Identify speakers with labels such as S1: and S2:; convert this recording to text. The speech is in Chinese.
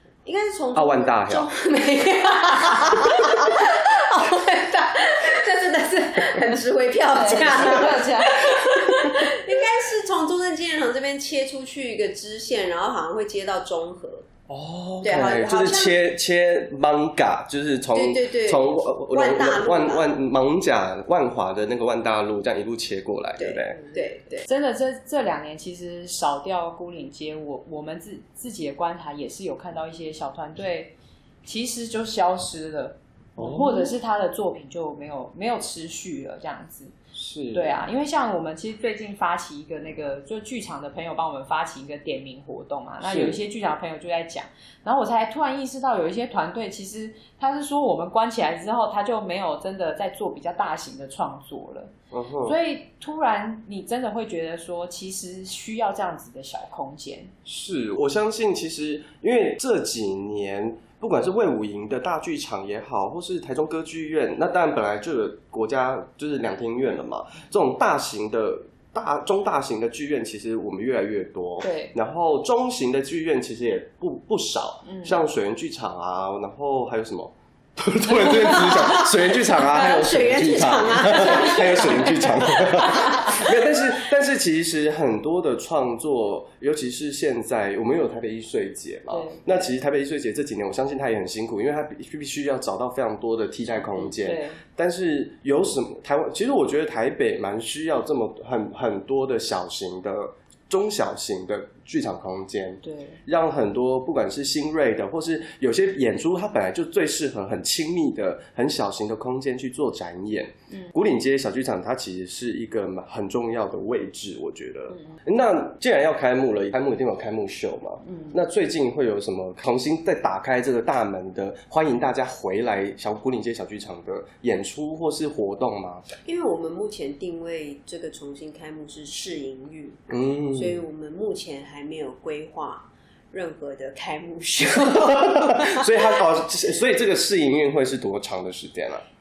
S1: 应该是从
S2: 啊万大
S1: 中 没有，啊万大， 这真的是很值回票
S3: 对
S1: 价。
S3: 大家
S1: 应该是从中正纪念堂这边切出去一个支线，然后好像会接到中和，
S2: 哦
S1: 对好好
S2: 就是
S1: 像
S2: 切切 manga，就是从
S1: 对对对
S2: 从
S1: 万大路
S2: 万
S1: 吧
S2: 万蒙甲万华的那个万大路这样一路切过来，对不对？
S1: 对对，
S3: 真的这这两年其实少掉孤岭街，我我们自自己的观察也是有看到一些小团队其实就消失了。
S2: 哦
S3: 或者是他的作品就没有没有持续了这样子。
S2: 是
S3: 对，啊，因为像我们其实最近发起一个那个，就剧场的朋友帮我们发起一个点名活动嘛，那
S2: 是
S3: 有一些剧场的朋友就在讲，然后我才突然意识到有一些团队其实他是说我们关起来之后，他就没有真的在做比较大型的创作了，
S2: 嗯哼
S3: 所以突然你真的会觉得说，其实需要这样子的小空间，
S2: 是我相信，其实因为这几年，不管是魏武营的大剧场也好，或是台中歌剧院，那当然本来就有国家就是两厅院了嘛，这种大型的。大中大型的剧院其实我们越来越多，
S3: 对
S2: 然后中型的剧院其实也不不少，
S3: 嗯
S2: 像水源剧场啊，然后还有什么 突然之间只想水源剧场啊，还有
S1: 水源
S2: 剧
S1: 剧场啊，
S2: 还有水源剧场。没有，但是但是其实很多的创作，尤其是现在我们有台北艺穗节嘛
S3: 对，
S2: 那其实台北艺穗节这几年，我相信他也很辛苦，因为他必必须要找到非常多的替代空间。
S3: 对，
S2: 但是有什么台湾？其实我觉得台北蛮需要这么很很多的小型的、中小型的剧场空间，
S3: 对，
S2: 让很多不管是新锐的，或是有些演出，它本来就最适合很亲密的、很小型的空间去做展演。
S3: 嗯
S2: 古岭街小剧场它其实是一个蛮很重要的位置，我觉得。
S3: 嗯
S2: 那既然要开幕了，开幕一定有开幕秀嘛？
S3: 嗯，
S2: 那最近会有什么重新再打开这个大门的，欢迎大家回来小古岭街小剧场的演出或是活动吗？
S1: 因为我们目前定位这个重新开幕是试营运，
S2: 嗯，
S1: 所以我们目前还没有规划任何的开 幕秀。
S2: 所以它哦，所以这个试营运会是多长的时间啊？